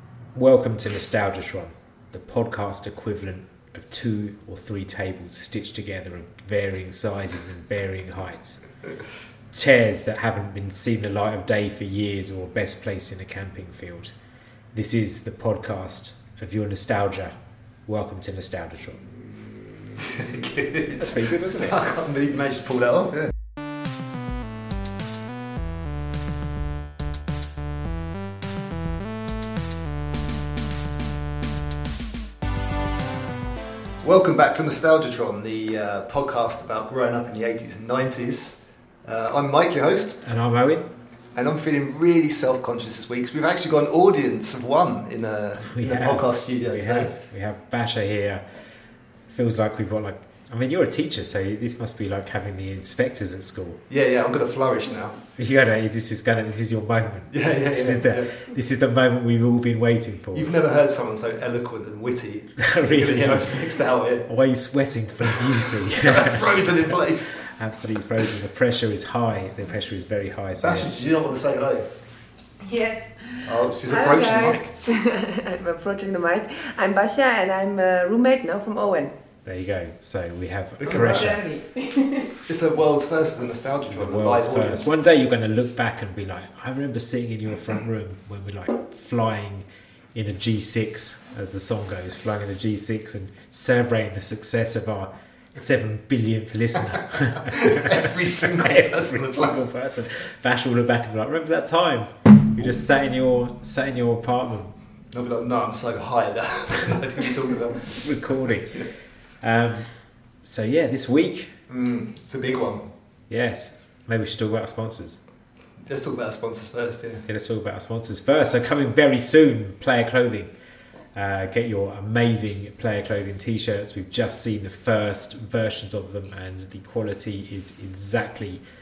Welcome to Nostalgiatron, the podcast equivalent of two or three tables stitched together of varying sizes and varying heights. Chairs that haven't been seen the light of day for years or best placed in a camping field. This is the podcast of your nostalgia. Welcome to Nostalgiatron. Good. It's pretty good, isn't I can't believe you managed to pull that off. Yeah. Welcome back to Nostalgiatron, the uh, podcast about growing up in the 80s and 90s. Uh, I'm Mike, your host, And I'm Owen. and I'm feeling really self conscious this week because we've actually got an audience of one in, uh We in the have. podcast studio we today. have we have Basher here. Feels like we've got like I mean you're a teacher, so this must be like having the inspectors at school. Yeah, yeah, I'm going to flourish now. You gotta this is gonna this is your moment. Yeah, yeah, This yeah, is the yeah. this is the moment we've all been waiting for. You've never heard someone so eloquent and witty. really Yeah, next hour, yeah. Why are you sweating profusely? Frozen in place. Absolutely frozen. The pressure is high. The pressure is very high. So Sasha, did you not want to say hello? Yes. Oh, she's Hi, approaching guys. Mike. I'm approaching the mic. I'm Basha and I'm a roommate now from Owen. there you go. So we have Look at pressure. It's the world's first for the nostalgia The drive, the live world's audience. first. One day you're going to look back and be like, I remember sitting in your front room when we're like flying in a G6, as the song goes, flying in a G6 and celebrating the success of our seven billionth listener. Every single person Every that's like, single person. Vash will look back and be like, remember that time you just sat in your sat in your apartment they'll be like, no, I'm so high now. I don't know what you're talking about. recording. Um, so yeah, this week, Mm, it's a big one. yes, maybe we should talk about our sponsors. Let's talk about our sponsors first, yeah. Yeah, let's talk about our sponsors first. So coming very soon, Player Clothing. Uh, get your amazing Player Clothing t-shirts. We've just seen the first versions of them, and the quality is exactly